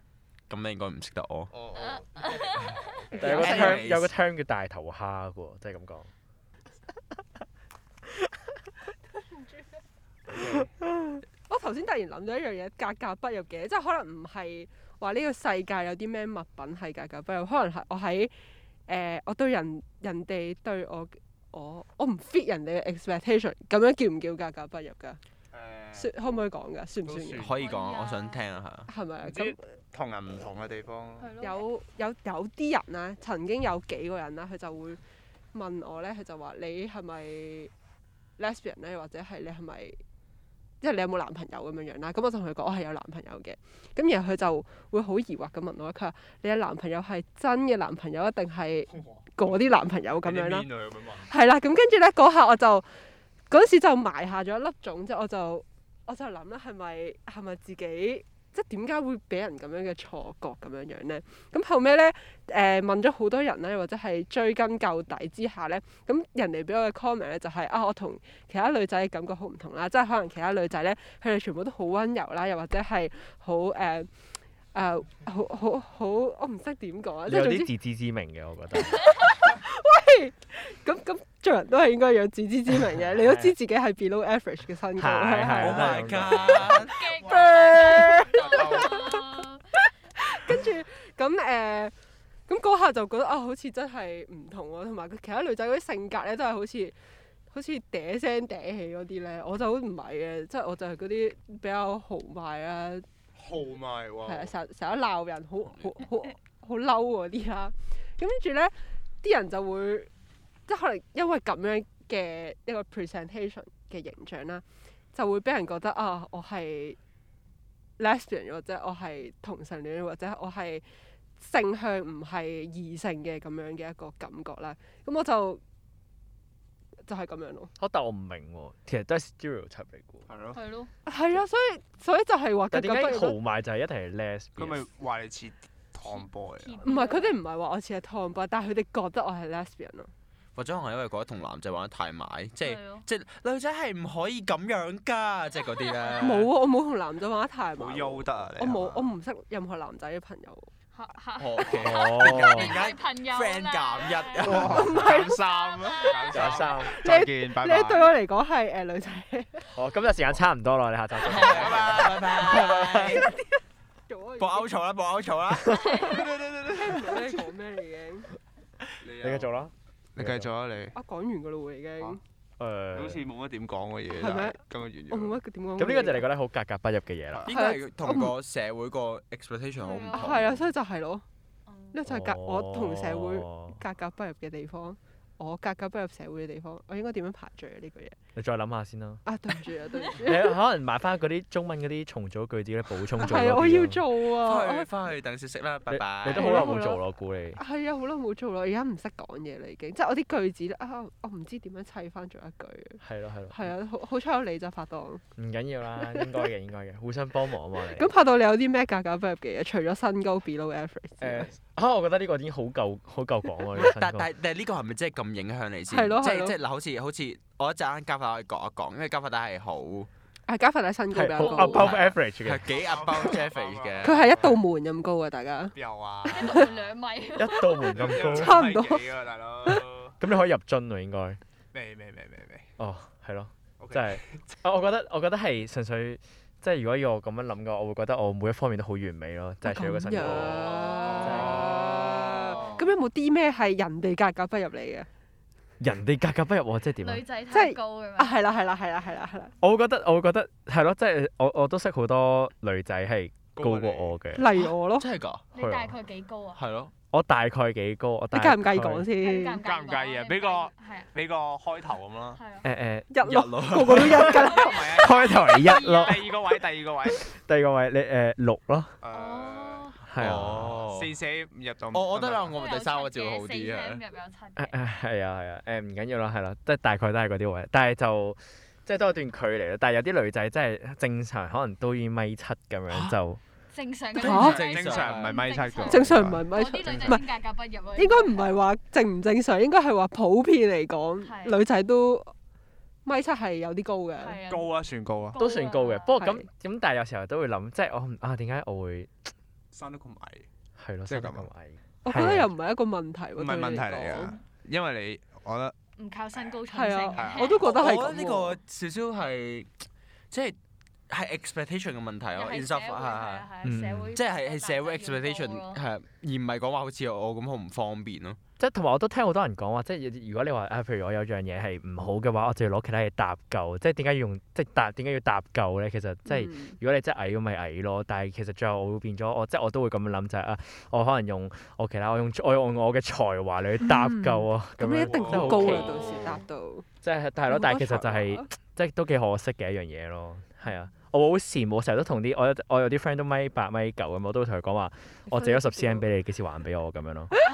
咁你應該唔識得我。我我但有個 term Anyways 有個 term 叫大頭蝦嘅喎，即係咁講。我頭先突然諗到一樣嘢，格格不入嘅，即係可能唔係話呢個世界有啲咩物品係格格不入，可能係我喺誒、呃我對人人哋對我我我唔 fit 人哋嘅 expectation，咁樣叫唔叫格格不入㗎？算誒可唔可以講㗎？算唔都算算㗎？可以講，可以啊我想聽啊，係啊。係咪啊？唔咁知同人唔同嘅地方咯。係咯有有有啲人咧，曾經有幾個人啦，啊佢就會問我咧，佢就話你係咪 lesbian 咧，或者係你係咪即係你有冇男朋友咁樣樣啦？咁我就同佢講我係有男朋友嘅，咁然後佢就會好疑惑咁問我，佢話你嘅男朋友係真嘅男朋友，啊一定係嗰啲男朋友咁樣啦？咁樣問。係啦，咁跟住咧嗰下我就嗰時就埋下咗一粒種啫，我就我就諗啦，係咪係咪自己即係點解會俾人咁樣嘅錯覺咁樣樣咧？咁後尾咧誒問咗好多人咧，或者係追根究底之下咧，咁人哋俾我嘅 comment 咧就係、啊，我同其他女仔嘅感覺好唔同啦，即係可能其他女仔咧，佢哋全部都好温柔啦，又或者係哦好誒誒好好好，我唔識點講啊，你即係有總之啲。自知之明嘅，我覺得。咁咁做人都係應該有自知之明嘅，你都知自己係 below average 嘅身高。啊係係 Oh my 係 god！勁係啊跟住 咁誒，咁嗰下就覺得啊，好似真係唔同喎，同埋佢其他女仔嗰啲性格咧，都係好似好似嗲聲嗲氣嗰啲咧，我就好唔係嘅，即係我就係嗰啲比較豪邁啊，豪邁係啊，喎。成日成日鬧人，好好好好嬲嗰啲啦。咁跟住咧，啲人就會即係可能因為咁樣嘅一個 presentation 嘅形象啦，就會俾人覺得啊，我係 lesbian 或者我係同性戀或者我係性向唔係異性嘅咁樣嘅一個感覺啦。咁我就就係、咁樣咯。我但我唔明喎，其實都係 stereotype 嚟嘅喎。係咯。係咯，係啊，所以所以就係話但點解格格不豪入邁就係一定係 les？佢咪話你似 Tomboy 啊？唔唔係佢哋唔係話我似係 tomboy，但係佢哋覺得我係 lesbian 咯。或者可能因為覺得同男仔玩得太埋，即係即係女仔係唔可以咁樣㗎，即係嗰啲咧。冇啊！我冇同男仔玩得太埋好喎。優得啊！我你係冇嘛，我唔識任何男仔嘅朋友。嚇啊嚇哦，OK。哦， 你係朋友 friend 減一啦哇減三啊！有減三，三。再見，拜你拜。對我嚟講係呃誒女仔 哦，今日時間差唔多啦，你下集再見。拜拜拜拜。做 播歐草啦，播歐草啦。聽唔到你講咩啦已經。你繼續啦。你繼續啊！你啊講完噶啦喎已經。好似誒，冇乜點講嘅嘢，係咪但係今日我完咗冇啦。乜點講。咁呢個就係你覺得好格格不入嘅嘢啦。啊應該係同個社會個 expectation 好唔啊 同。係啊，所以就係咯，呢個就係哦格我同社會格格不入嘅地方，我格格不入社會嘅地方，我應該點樣排序啊？呢句嘢你再諗下 先啦。啊，對唔住啊，對唔你住。可能買翻嗰啲中文嗰啲重組句子咧，補充咗嗰啲咯。 係啊，我要做翻啊去。翻去等小息啦，拜拜。你都好耐冇做咯，我估你。係啊，好耐冇做啦，而家唔識講嘢啦已經，即係我啲句子咧啊，我唔知點樣砌翻做一句。係咯係咯，係啊，好好彩有你咋拍檔。唔緊要啦，應該嘅應該嘅，互相幫忙啊嘛你。咁拍檔你有啲咩格格不入嘅嘢？除咗身高 below average，之外誒啊，我覺得呢個已經好夠好夠講喎 呢個身但高。但但呢個係咪真係咁影響你先？係咯係咯即係即係嗱，好似好似我一陣間加法可以講一講，因為加法打係好係係啊加份喺身高比係較好啊高， up- above average 嘅，幾 above Jeffrey 嘅。佢係一道門咁高啊！大家有啊，兩米。一道門咁 高，差唔多米幾啊，大佬。咁你可以入樽喎應該。未未未未未哦，係咯， ，OK，真係啊！我覺得我覺得係純粹，即係如果要我咁樣諗嘅話，我會覺得我每一方面都好完美咯，即係除咗個身咁高。樣咁有冇啲咩係人哋格格不入你嘅？人哋格格不入喎，即係點啊女？仔即太係高咁啊，樣，係啦，係啦，係啦，係啦，係啦。我覺得我覺得係咯，即係我我都識好多女仔係高過我嘅。例如我咯，真係㗎？你大概幾高啊？係咯，我大概幾高？我你大介唔介意概講係先？介唔介意啊俾個係啊俾個開頭咁 啦。係啊，誒誒， 一日咯，咯，個個都一㗎 啦。唔係開頭係一 咯，啊，第二個位，第二個位，第二個位你誒六咯，Ờ, 哦誒，，係啊，哦四四五入到。我我覺得啦，都我咪有第三個七字會嘅好啲啊四聲嘅。入有七誒誒嘅係啊係啊，誒唔緊要啦，係啦，即係大概都係嗰啲位，但係就即係都有段距離啦。但係有啲女仔真係正常，可能都已經米七咁樣就正常嚇嘅女仔正常唔係米七嘅喎。正常唔係嗰咪？啲女唔仔係先格格不入咯。應該唔係話正唔正常，應該係話普遍嚟係講，女仔都米七係有啲高嘅。係啊高啊，算高啊，都算高 ờ, 嘅。不過咁哦係咁，但係有時候都會諗，即係我唔啊點解我會生得咁矮，係咯，即係咁生啊得矮？我覺得又唔係一個問題喎。唔係問題嚟㗎㗎。，因為你我覺得唔靠身高取係勝啊係，我都覺得係我咁呢喎個。少少係即係係 expectation 嘅問題又係咯 Ờ, in 社 some 會係係係啊係社會，即係係社會係 expectation 係而唔係講話好似我咁好唔方便咯。即係同埋我都聽好多人講話，即係如果你話啊，譬如我有樣嘢係唔好嘅話，我就要攞其他嘢搭救。即係點解要用即係搭點解要搭救咧？其實即係。嗯如果你真係矮咁咪矮咯，但係其實最後我會變咗，我即係我都會咁樣諗就係、啊，我可能用我其他我用我用我嘅才華嚟去搭救啊，咁、咁你一樣定好好高奇啦，喎到時達到。即係但係咯，但係其實就係、好多才華即係都幾可惜嘅一樣嘢咯，係啊。我好羨慕，成日都同啲我有我有啲 friend 都米八米九咁，我都會同佢講話，我借咗十啊 cm 俾你，幾時還俾我咁樣咯。